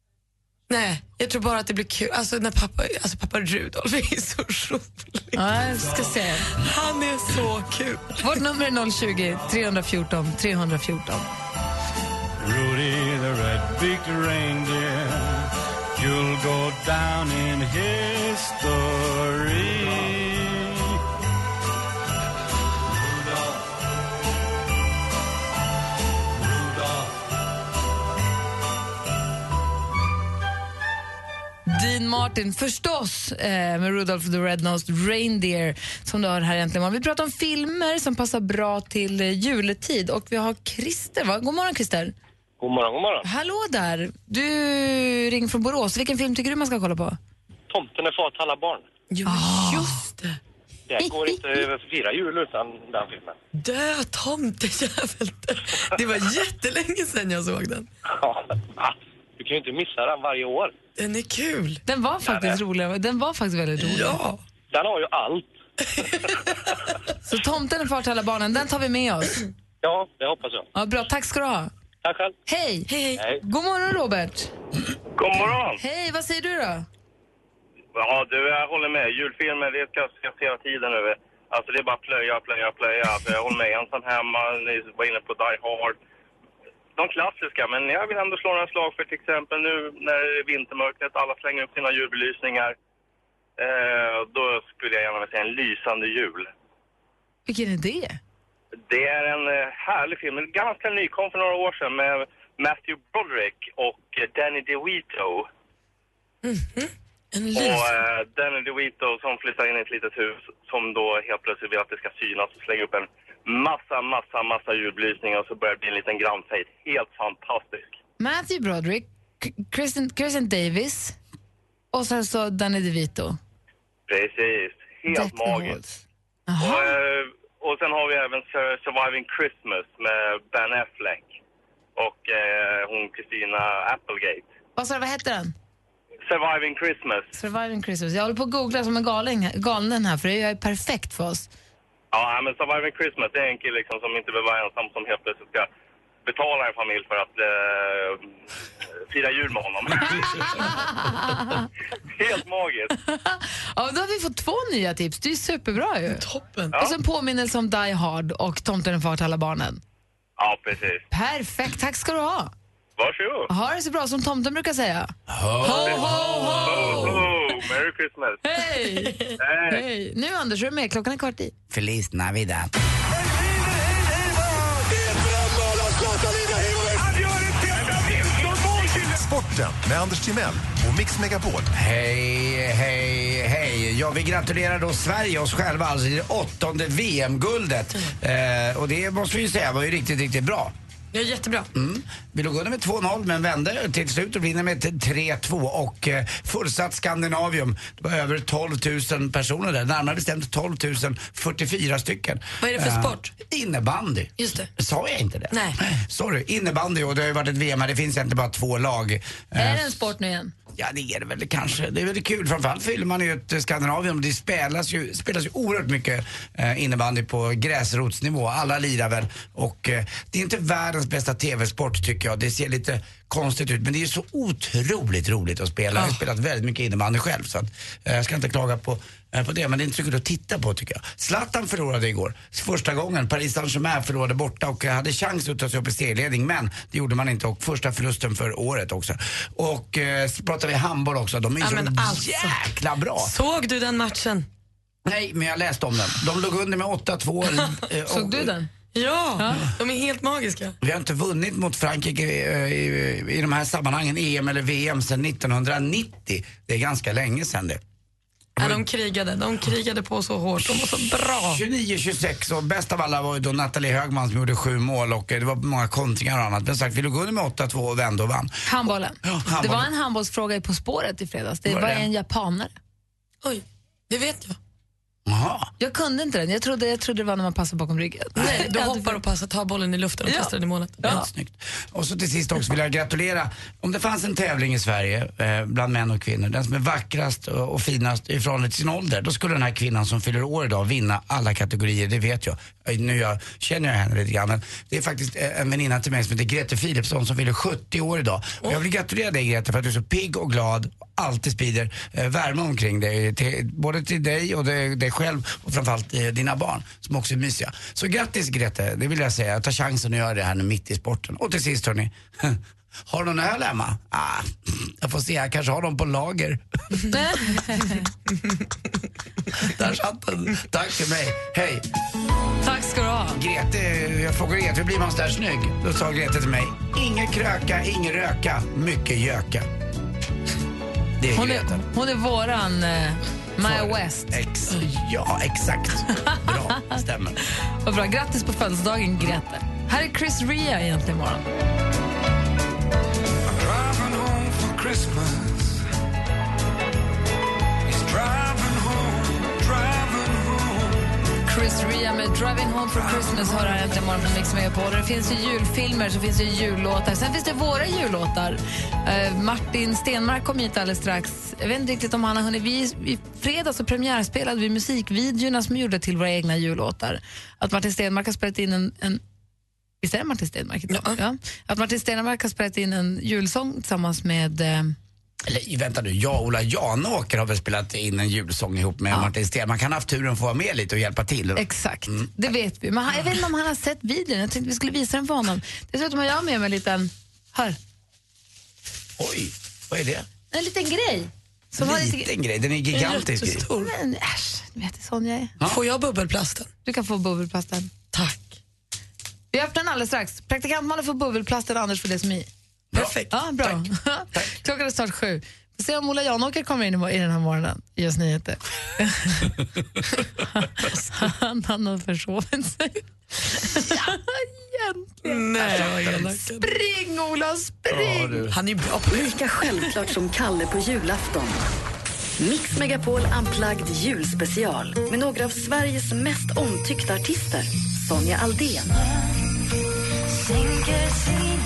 Nej, jag tror bara att det blir kul. Alltså, när pappa, alltså pappa Rudolf är så rolig. Ja, jag ska se. Han är så kul. Vårt nummer är 020 314 314. Rudy the red-beaked reindeer, you'll go down in history. Dean Martin, förstås, eh, med Rudolph the Red-Nosed Reindeer som du har här egentligen. imorgon. Vi pratar om filmer som passar bra till eh, juletid och vi har Christer. Va? God morgon Christer. God morgon, god morgon. Hallå där. Du ring från Borås. Vilken film tycker du man ska kolla på? Tomten är far till alla barn. Jo, just det. Det går inte över fyra jul utan den filmen. Dö tomtejävel. Det var jättelänge sedan jag såg den. Ja, va? du kan ju inte missa den varje år. Den är kul. Den var faktiskt rolig. Den var faktiskt väldigt rolig. Ja. Den har ju allt. Så Tomten är far till alla barnen, den tar vi med oss. Ja, det hoppas jag. Ja, bra, tack ska du ha. Tack själv. Hej. Hej, hej. God morgon Robert. God morgon! Hej, vad säger du då? Ja, du, jag håller med. Julfilmer, det ska jag se hela tiden nu. Alltså det är bara plöja, plöja, plöja. Alltså, jag håller med. Ensam hemma, ni var inne på Die Hard. De klassiska, men jag vill ändå slå några slag för till exempel nu när det är vintermörkret, alla slänger upp sina julbelysningar. Eh, då skulle jag gärna vilja se en lysande jul. Vilken är det? Det är en eh, härlig film, En ganska nykom för några år sedan med Matthew Broderick och eh, Danny DeVito. Och eh, Danny DeVito som flyttar in i ett litet hus som då helt plötsligt vill att det ska synas och slänger upp en massa, massa, massa ljudbelysningar och så börjar det bli en liten grannfejd. Helt fantastisk. Matthew Broderick, K- Kristen, Kristen Davis och sen så Danny DeVito. Precis, helt magiskt. Och, eh, och sen har vi även Sur- Surviving Christmas med Ben Affleck och eh, hon Christina Applegate. Vad sa du, vad heter den? Surviving Christmas. Surviving Christmas. Jag håller på att googla som en galing, galnen här för det är ju perfekt för oss. Ja, men Surviving Christmas, det är en kille liksom, som inte behöver vara ensam som helt plötsligt ska betala en familj för att eh, fira jul med honom. helt magiskt. Ja, då har vi fått två nya tips. Det är ju superbra ju. Toppen. Och sen påminnelse om Die Hard och Tomten är far till alla barnen. Ja, precis. Perfekt, tack ska du ha. Varsågod. Ha det så bra som tomten brukar säga. Ho, ho, ho! Oh, Merry Christmas. Hej! Hej! Nu Anders, är du med? Klockan är kvart i. Feliz Navidad. Sporten med Anders Timell och Mix Megapol. Hej, hej, hej. Ja, vi gratulerar då Sverige, oss själva, alltså i det åttonde VM-guldet. Mm. Eh, och det måste vi ju säga var ju riktigt, riktigt bra. Det är jättebra. Mm. Vi låg under med 2-0 men vände till slut och vinner med 3-2 och eh, fullsatt Skandinavium. Det var över 12 000 personer där, närmare bestämt 12 044 stycken. Vad är det för Eh, sport? Innebandy. Just det. Sa jag inte det? Nej. Sorry, innebandy och det har ju varit ett VM här, det finns egentligen bara två lag. Eh, Är det en sport nu igen? Ja, det är det väl kanske. Det är väldigt kul. Framförallt fyller man ju ett eh, Skandinavium. Det spelas ju, spelas ju oerhört mycket eh, innebandy på gräsrotsnivå. Alla lirar väl. Och eh, det är inte världens bästa TV-sport tycker jag. Det ser lite konstigt ut. Men det är ju så otroligt roligt att spela. Jag har spelat väldigt mycket innebandy själv. Så att, eh, jag ska inte klaga på, eh, på det. Men det är inte så kul att titta på tycker jag. Zlatan förlorade igår. Första gången. Paris Saint-Germain förlorade borta och eh, hade chans att ta sig upp i serieledning. Men det gjorde man inte. Och första förlusten för året också. Och eh, så pratar vi handboll också. De är ju Ja, så men alltså. jäkla bra. Såg du den matchen? Nej, men jag läste om den. De låg under med 8-2. eh, och- Såg du den? Ja, de är helt magiska. Vi har inte vunnit mot Frankrike eh, i, i, i de här sammanhangen, EM eller VM, sedan 1990. Det är ganska länge sedan det. Ja, de krigade. De krigade på så hårt. De var så bra. 29-26 och bäst av alla var ju då Nathalie Högman som gjorde sju mål och eh, det var många kontringar och annat. Men sagt, vi låg under med 8-2 och vände och vann. Handbollen. Det handbollen. var en handbollsfråga i På spåret i fredags. Det Var var det? en japanare. Oj, det vet jag. Jag kunde inte den. Jag trodde, jag trodde det var när man passar bakom ryggen. Nej, du hoppar och passar, tar bollen i luften och kastar den i målet. Ja. Snyggt. Och så till sist också vill jag gratulera. Om det fanns en tävling i Sverige eh, bland män och kvinnor, den som är vackrast och, och finast i förhållande till sin ålder, då skulle den här kvinnan som fyller år idag vinna alla kategorier, det vet jag. Eh, Nu jag, känner jag henne lite grann, men det är faktiskt eh, en väninna till mig som heter Grete Philipsson som fyller 70 år idag. Och jag vill gratulera dig Grete för att du är så pigg och glad, alltid sprider eh, värme omkring dig, till, både till dig och dig, dig själv och framförallt eh, dina barn som också är mysiga. Så grattis Grete, det vill jag säga. Ta chansen att göra det här nu mitt i sporten. Och till sist hörni, har du någon öl hemma? Ah, jag får se, jag kanske har dem på lager. Där satt den. Tack till mig, hej. Tack ska du ha. Grete, jag frågade Grete, hur blir man så där snygg? Då sa Grete till mig, inget kröka, inget röka, mycket göka. Det är Hon Grete. är, hon är våran eh, Maya West. Ex ja, exakt. Bra, stämmer. Vad bra. Grattis på födelsedagen, Grete. Här är Chris Ria egentligen imorgon. Driving home for Christmas. He's driving home, driving home. Chris Ria med Driving Home for Christmas hör här äntligen imorgon på Mix Megapol. Det finns ju julfilmer, så finns det ju jullåtar. Sen finns det våra jullåtar. Eh, Martin Stenmark kom hit alldeles strax. Jag vet inte riktigt om han har hunnit. Vi, I fredags så premiärspelade vi musikvideorna som vi gjorde till våra egna jullåtar. Att Martin Stenmark har spelat in en, en Visst är det Martin Stenmark? Ja. Ja. Att Martin Stenmark har spelat in en julsång tillsammans med eh, Eller vänta nu, jag och Ola Janåker har väl spelat in en julsång ihop med Martin Sten. Man kan ha haft turen att få vara med lite och hjälpa till. Exakt. Mm. Det vet vi. Men han, jag vet inte om han har sett videon. Jag tänkte vi skulle visa den för honom. Dessutom har jag med mig en liten, hör, Oj, vad är det? en liten grej. en liten grej, den är gigantisk. grej. Men äsch, du vet sån jag är. Får jag bubbelplasten? Du kan få bubbelplasten. Tack. Vi öppnar den alldeles strax. Praktikantmannen får bubbelplasten och Anders får det som är i. Perfekt. Ja, bra. Klockan är snart sju. Vi får se om Ola Janåker kommer in i mor- i den här morgonen. Ge oss nyheter. han, han har försovit sig. Egentligen. Spring, Ola, spring! Han är bra på Lika självklart som Kalle på julafton. Mix Megapol Unplugged julspecial med några av Sveriges mest omtyckta artister. Sonja Aldén.